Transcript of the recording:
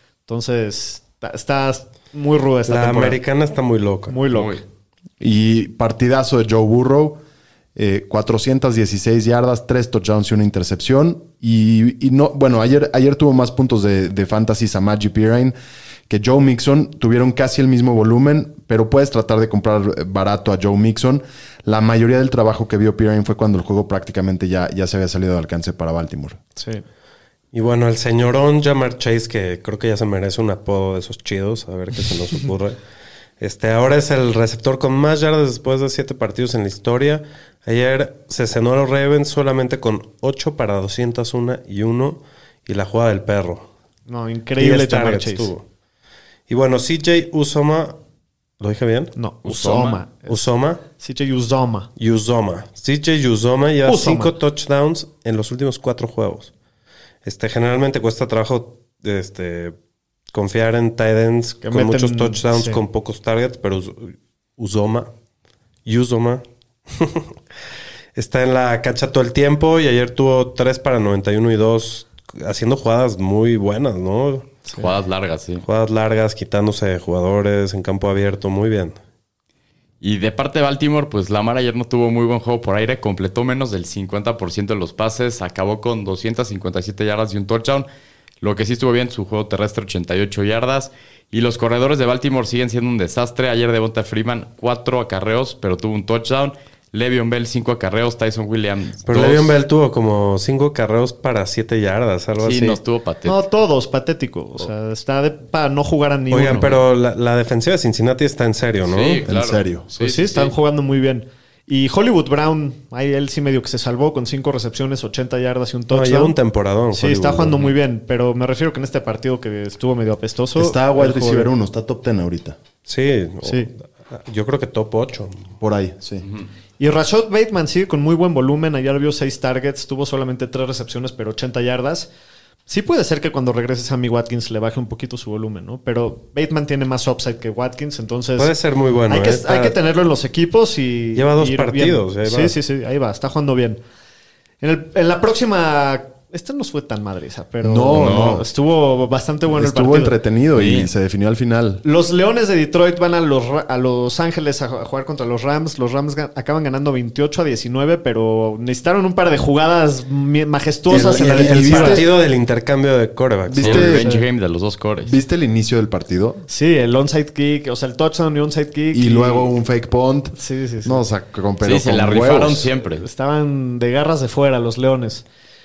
Entonces, está, está muy ruda esta La temporada. americana está muy loca. Muy loco. Muy. Y partidazo de Joe Burrow, eh, 416 yardas, 3 touchdowns y una intercepción. Y, y no, bueno, ayer, ayer tuvo más puntos de, de fantasy Samaji Pirine que Joe Mixon. Tuvieron casi el mismo volumen, pero puedes tratar de comprar eh, barato a Joe Mixon. La mayoría del trabajo que vio Pirine fue cuando el juego prácticamente ya, ya se había salido de alcance para Baltimore. Sí. Y bueno, el señorón Jamar Chase, que creo que ya se merece un apodo de esos chidos, a ver qué se nos ocurre. Este, ahora es el receptor con más yardas después de siete partidos en la historia. Ayer se cenó a los Ravens solamente con 8 para 201 y 1 y la jugada del perro. No, 10 increíble Jamar targets Chase. tuvo. Y bueno, CJ Usoma ¿Lo dije bien? No, Usoma. Usoma. Usoma. CJ Uzoma. Yuzoma. CJ Yuzoma lleva Usoma. cinco touchdowns en los últimos cuatro juegos. Este, generalmente cuesta trabajo este, confiar en tight ends Que con meten- muchos touchdowns, sí. con pocos targets, pero Uz- Uzoma, Yuzoma está en la cancha todo el tiempo y ayer tuvo tres para 91 y 2, haciendo jugadas muy buenas, ¿no? Jugadas largas, sí. Jugadas largas, quitándose de jugadores en campo abierto, muy bien. Y de parte de Baltimore, pues Lamar ayer no tuvo muy buen juego por aire, completó menos del 50% de los pases, acabó con 257 yardas y un touchdown. Lo que sí estuvo bien, su juego terrestre 88 yardas. Y los corredores de Baltimore siguen siendo un desastre. Ayer Devonta Freeman, 4 acarreos, pero tuvo un touchdown. Le'Veon Bell, 5 acarreos. Tyson Williams, Pero dos. Le'Veon Bell tuvo como cinco carreos para siete yardas, algo Sí, así. no estuvo patético. No, todos, patético. O sea, está de- para no jugar a ni Oigan, uno. pero la, la defensiva de Cincinnati está en serio, ¿no? Sí, claro. serio. Pues sí, están jugando muy bien. Y Hollywood Brown, ahí él sí medio que se salvó con cinco recepciones, 80 yardas y un No, touchdown. lleva un temporadón. Sí, Hollywood, ¿eh? está jugando ¿no? muy bien, pero me refiero que en este partido que estuvo medio apestoso. Está él wide jugó receiver bien. 1, está top 10 ahorita. Sí, o- Sí. Yo creo que top 8. Por ahí, sí. Y Rashad Bateman sigue con muy buen volumen. Ayer vio seis targets, tuvo solamente tres recepciones, pero 80 yardas. Sí puede ser que cuando regrese Sammy Watkins le baje un poquito su volumen, ¿no? Pero Bateman tiene más upside que Watkins, entonces... Puede ser muy bueno. hay, que, ¿eh? Está- hay que tenerlo en los equipos y. Lleva dos y ir partidos, bien. ahí va. Sí, sí, sí, ahí va, está jugando bien. En, el- en la próxima. Esta no fue tan madriza, pero. No, no. Estuvo bastante bueno Estuvo el partido. entretenido y Sí. se definió al final. Los Leones de Detroit van a Los, Ra- a los Ángeles a ju- a jugar contra los Rams. Los Rams gan- acaban ganando 28 a 19, pero necesitaron un par de jugadas mi- majestuosas El- en la el- el defensa. ¿Viste? partido del intercambio de corebacks. Sí, ¿Viste? el revenge game de los dos cores. ¿Viste el inicio del partido? Sí, el onside kick, o sea, el touchdown y onside kick. Y luego un fake punt. Sí, sí, sí. No, o sea, con, pero Sí, se con la rifaron huevos. siempre. Estaban de garras de fuera los Leones.